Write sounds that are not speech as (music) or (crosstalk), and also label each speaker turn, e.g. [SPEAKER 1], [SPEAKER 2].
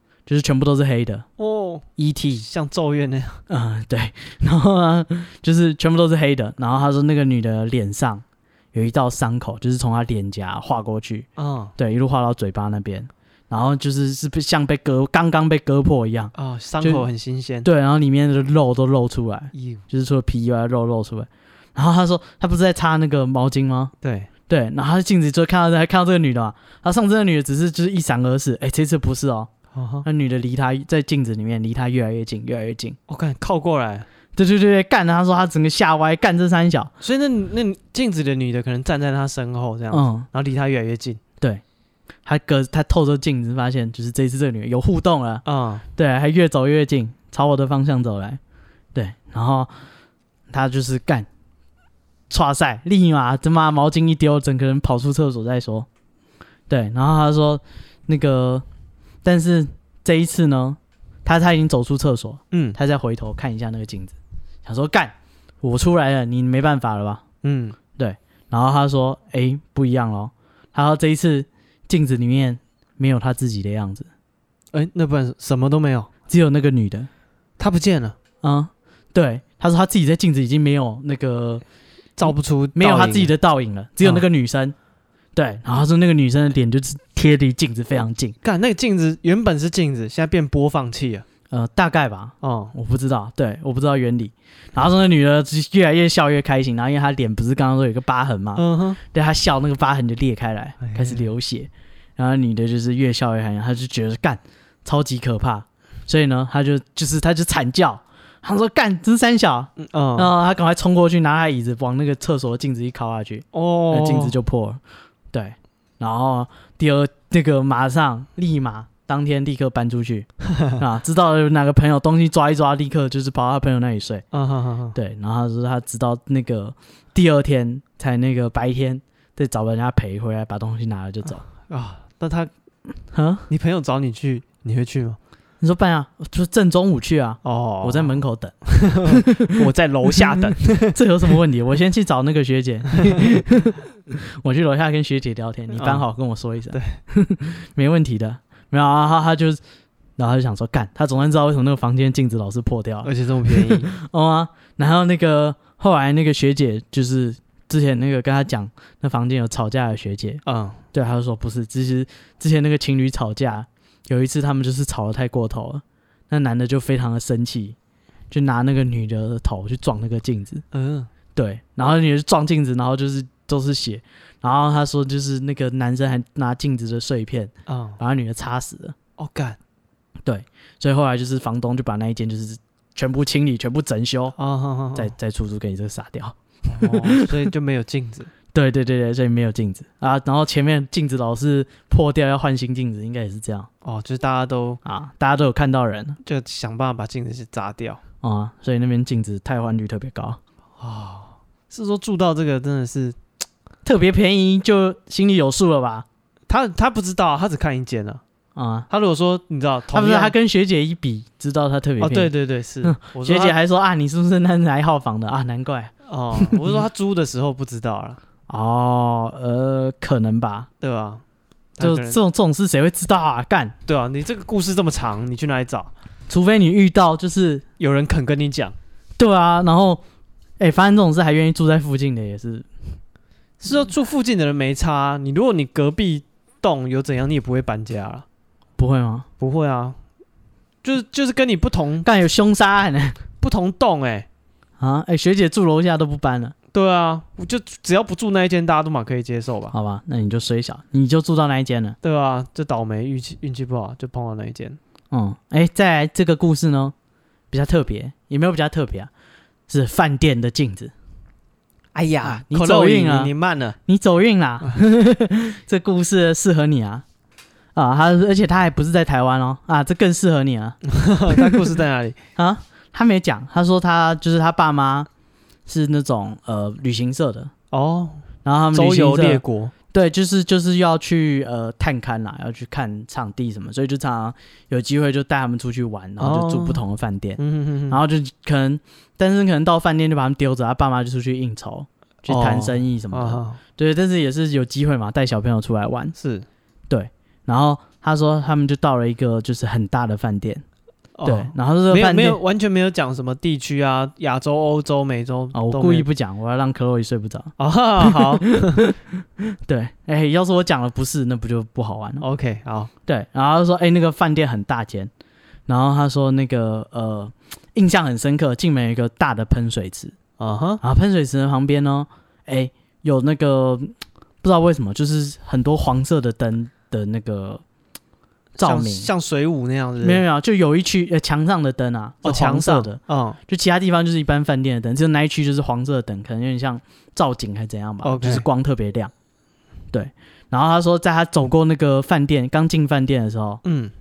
[SPEAKER 1] 就是全部都是黑的。
[SPEAKER 2] 哦，
[SPEAKER 1] E.T.
[SPEAKER 2] 像咒怨 (laughs) 那样，
[SPEAKER 1] 嗯，对，然后呢，就是全部都是黑的。然后他说那个女的脸上有一道伤口，就是从她脸颊划过去，
[SPEAKER 2] 啊
[SPEAKER 1] 对，一路划到嘴巴那边。然后就是是被像被割刚刚被割破一样，
[SPEAKER 2] 啊，伤
[SPEAKER 1] 就
[SPEAKER 2] 口很新鲜，
[SPEAKER 1] 对，然后里面的肉都露出来，
[SPEAKER 2] 咦，
[SPEAKER 1] 就是除了皮以外肉露出来。然后他说他不是在擦那个毛巾吗？
[SPEAKER 2] 对，
[SPEAKER 1] 对，然后他镜子就看到还看到这个女的嘛，他上次那女的只是就是一闪而逝，哎，这次不是哦，
[SPEAKER 2] 啊哈，
[SPEAKER 1] 那女的离他在镜子里面离他越来越近，越来越近。
[SPEAKER 2] 我看靠过来，
[SPEAKER 1] 对对对对，干！他说他整个吓歪，干这三小，
[SPEAKER 2] 所以那那镜子的女的可能站在他身后这样，然
[SPEAKER 1] 嗯，
[SPEAKER 2] 后离他越来越近，
[SPEAKER 1] 他隔他透着镜子发现，就是这一次这个女人有互动了，
[SPEAKER 2] 啊，
[SPEAKER 1] 对，还越走越近，朝我的方向走来，对，然后他就是干，唰塞，立马他妈毛巾一丢，整个人跑出厕所再说。对，然后他说那个，但是这一次呢，他他已经走出厕所，
[SPEAKER 2] 嗯
[SPEAKER 1] 他再回头看一下那个镜子，想说干，我出来了，你没办法了吧？
[SPEAKER 2] 嗯，
[SPEAKER 1] 然后他说：“诶，不一样咯。他说：“这一次镜子里面没有他自己的样子，
[SPEAKER 2] 哎、那不然什么都没有，
[SPEAKER 1] 只有那个女的。
[SPEAKER 2] 他不见了，
[SPEAKER 1] 嗯，对。他说他自己在镜子已经没有那个
[SPEAKER 2] 照不出，
[SPEAKER 1] 嗯没有他
[SPEAKER 2] 他
[SPEAKER 1] 自己，的倒影了，只有那个女生。对，然后他说那个女生的脸就是贴离镜子非常近，
[SPEAKER 2] 干那个镜子原本是镜子，现在变播放器了，
[SPEAKER 1] 呃，大概吧，
[SPEAKER 2] 哦，
[SPEAKER 1] 我不知道，对，我不知道原理。然后说那女的就是越来越笑越开心，然后因为她脸不是刚刚说有一个疤痕吗？
[SPEAKER 2] 嗯哼，
[SPEAKER 1] 对他笑，那个疤痕就裂开来
[SPEAKER 2] 哎，
[SPEAKER 1] 开始流血。然后女的就是越笑越害怕，她就觉得干超级可怕，所以呢，她就就是她就惨叫，她说干真三小，
[SPEAKER 2] 嗯
[SPEAKER 1] 然
[SPEAKER 2] 嗯，
[SPEAKER 1] 后她赶快冲过去拿她椅子往那个厕所的镜子一敲下去，
[SPEAKER 2] 哦
[SPEAKER 1] 那，镜子就破了。对，然后第二那个马上立马当天立刻搬
[SPEAKER 2] (laughs)
[SPEAKER 1] 出去啊，知道有哪个朋友东西抓一抓，立刻就是跑到他朋友那里睡。
[SPEAKER 2] 啊哈哈哈，
[SPEAKER 1] 对，然后他说他直到那个第二天才那个白天再找人家赔回来，把东西拿了就走。
[SPEAKER 2] 啊，那他
[SPEAKER 1] 啊，
[SPEAKER 2] 你朋友找你去，你会去吗？
[SPEAKER 1] 你说办啊，就是正中午去啊，
[SPEAKER 2] 哦，
[SPEAKER 1] 我在门口等， (laughs)
[SPEAKER 2] 我在楼下等，
[SPEAKER 1] 这有什么问题？我先去找那个
[SPEAKER 2] (laughs)
[SPEAKER 1] 学姐，我去楼下跟学姐聊天，你搬好跟我说一声，
[SPEAKER 2] 嗯对，
[SPEAKER 1] 没问题的。没有啊，他他就，然后他就想说干，他总算知道为什么那个房间镜子老是破掉了。
[SPEAKER 2] 而且这么便
[SPEAKER 1] (laughs)
[SPEAKER 2] 宜，
[SPEAKER 1] 哦啊，然后那个后来那个学姐就是之前那个跟他讲那房间有吵架的学姐，
[SPEAKER 2] 嗯
[SPEAKER 1] 对，他就说不是，其实之前那个情侣吵架，有一次他们就是吵得太过头了，那男的就非常的生气，就拿那个女的头去撞那个镜子，
[SPEAKER 2] 嗯，
[SPEAKER 1] 对，然后女的就撞镜子，然后就是都是血，然后他说就是那个男生还拿镜子的碎片
[SPEAKER 2] 啊，
[SPEAKER 1] 把那女的插死了，
[SPEAKER 2] 哦干，
[SPEAKER 1] 所以后来就是房东就把那一间就是全部清理、全部整修，
[SPEAKER 2] 啊哈哈，
[SPEAKER 1] 再再出租给你这个傻屌。
[SPEAKER 2] 哦，所以就没有镜子，
[SPEAKER 1] 对对对对，所以没有镜子啊，然后前面镜子老是破掉，要换新镜子，应该也是这样
[SPEAKER 2] 哦，就是大家都
[SPEAKER 1] 啊，大家都有看到人。
[SPEAKER 2] 就想办法把镜子是砸掉，
[SPEAKER 1] 啊、所以那边镜子汰换率特别高，
[SPEAKER 2] 哦，是说住到这个真的是
[SPEAKER 1] 特别便宜，就心里有数了吧？
[SPEAKER 2] 他他不知道啊，他只看一间啊，
[SPEAKER 1] 啊、
[SPEAKER 2] 他如果说你知道，
[SPEAKER 1] 他不
[SPEAKER 2] 同
[SPEAKER 1] 是
[SPEAKER 2] 样
[SPEAKER 1] 他跟学姐一比，知道他特别
[SPEAKER 2] 哦，
[SPEAKER 1] 便宜。
[SPEAKER 2] 对对对，是
[SPEAKER 1] 嗯
[SPEAKER 2] 我说
[SPEAKER 1] 学
[SPEAKER 2] 他
[SPEAKER 1] 姐还说啊，你是不是那哪一号房的啊？难怪
[SPEAKER 2] 哦，我是说他租的时候不知道了，
[SPEAKER 1] 哦，呃，可能吧。
[SPEAKER 2] 对吧？
[SPEAKER 1] 就
[SPEAKER 2] 他可
[SPEAKER 1] 这
[SPEAKER 2] 能
[SPEAKER 1] 种这种事谁会知道啊？干，
[SPEAKER 2] 对啊，你这个故事这么长，你去哪里找？
[SPEAKER 1] 除非你遇到就是
[SPEAKER 2] 有人肯跟你讲，
[SPEAKER 1] 对啊，然后哎、发生这种事还愿意住在附近的也是
[SPEAKER 2] 是说住附近的人没差啊、你如果你隔壁栋有怎样，你也不会搬家了，
[SPEAKER 1] 不会吗？
[SPEAKER 2] 不会啊，就是就是跟你不同
[SPEAKER 1] 干有凶杀案呢、
[SPEAKER 2] 不同栋哎、
[SPEAKER 1] 啊！哎、学姐住楼下都不搬了，
[SPEAKER 2] 对啊，我就只要不住那一间，大家都蛮可以接受吧，
[SPEAKER 1] 好吧？那你就衰小，你就住到那一间了。
[SPEAKER 2] 对啊，就倒霉运气运气不好就碰到那一间，
[SPEAKER 1] 嗯，哎，再来这个故事呢，比较特别，也没有比较特别啊，是饭店的镜子。哎呀，你
[SPEAKER 2] 可
[SPEAKER 1] 走
[SPEAKER 2] 乐
[SPEAKER 1] 运
[SPEAKER 2] 你
[SPEAKER 1] 啊
[SPEAKER 2] 你，慢了， (laughs)
[SPEAKER 1] 你走运啦，这故事适合你啊。啊，他而且他还不是在台湾哦，啊，这更适合你啊
[SPEAKER 2] 他故事在哪里？
[SPEAKER 1] 啊！他没讲，他说他就是他爸妈是那种呃旅行社的，
[SPEAKER 2] 哦，
[SPEAKER 1] 然 (laughs) 后他们
[SPEAKER 2] 周
[SPEAKER 1] 旅行
[SPEAKER 2] 游
[SPEAKER 1] 社
[SPEAKER 2] 列国，
[SPEAKER 1] 对，就是就是要去呃探勘啦，要去看场地什么，所以就常常有机会就带他们出去玩，然后就住
[SPEAKER 2] 哦
[SPEAKER 1] 不同的饭店。
[SPEAKER 2] 嗯哼哼
[SPEAKER 1] 然后就可能，但是可能到饭店就把他们丢着，他爸妈就出去应酬，去谈生意什么的。
[SPEAKER 2] 哦啊，
[SPEAKER 1] 对，但是也是有机会嘛，带小朋友出来玩。
[SPEAKER 2] 是，
[SPEAKER 1] 然后他说他们就到了一个就是很大的饭店，
[SPEAKER 2] 哦
[SPEAKER 1] 对，然后
[SPEAKER 2] 没
[SPEAKER 1] 这个
[SPEAKER 2] 有
[SPEAKER 1] 饭
[SPEAKER 2] 没
[SPEAKER 1] 店
[SPEAKER 2] 有完全没有讲什么地区啊，亚洲、欧洲、美洲
[SPEAKER 1] 哦，我故意不讲，我要让克洛伊睡不着。
[SPEAKER 2] (laughs) 啊、哦，好 (laughs)
[SPEAKER 1] 对，哎，要是我讲了不是，那不就不好玩了。
[SPEAKER 2] ，OK，好，
[SPEAKER 1] 对，然后他说哎，那个饭店很大间，然后他说那个呃，印象很深刻，进门有一个大的喷水池，
[SPEAKER 2] 啊哈，
[SPEAKER 1] 啊，喷水池的旁边呢，哎，有那个不知道为什么，就是很多黄色的灯的那个照
[SPEAKER 2] 像
[SPEAKER 1] 明，
[SPEAKER 2] 像水舞那样子，
[SPEAKER 1] 没有没有，就有一区呃墙上的灯啊，
[SPEAKER 2] 哦，
[SPEAKER 1] 是黄
[SPEAKER 2] 墙
[SPEAKER 1] 色
[SPEAKER 2] 上
[SPEAKER 1] 的，，
[SPEAKER 2] 嗯，
[SPEAKER 1] 就其他地方就是一般饭店的灯，只有那一区就是黄色的灯，可能有点像造景还怎样吧
[SPEAKER 2] OK
[SPEAKER 1] 就是光特别亮。对，然后他说，在他走过那个饭店，刚进饭店的时候，
[SPEAKER 2] 嗯，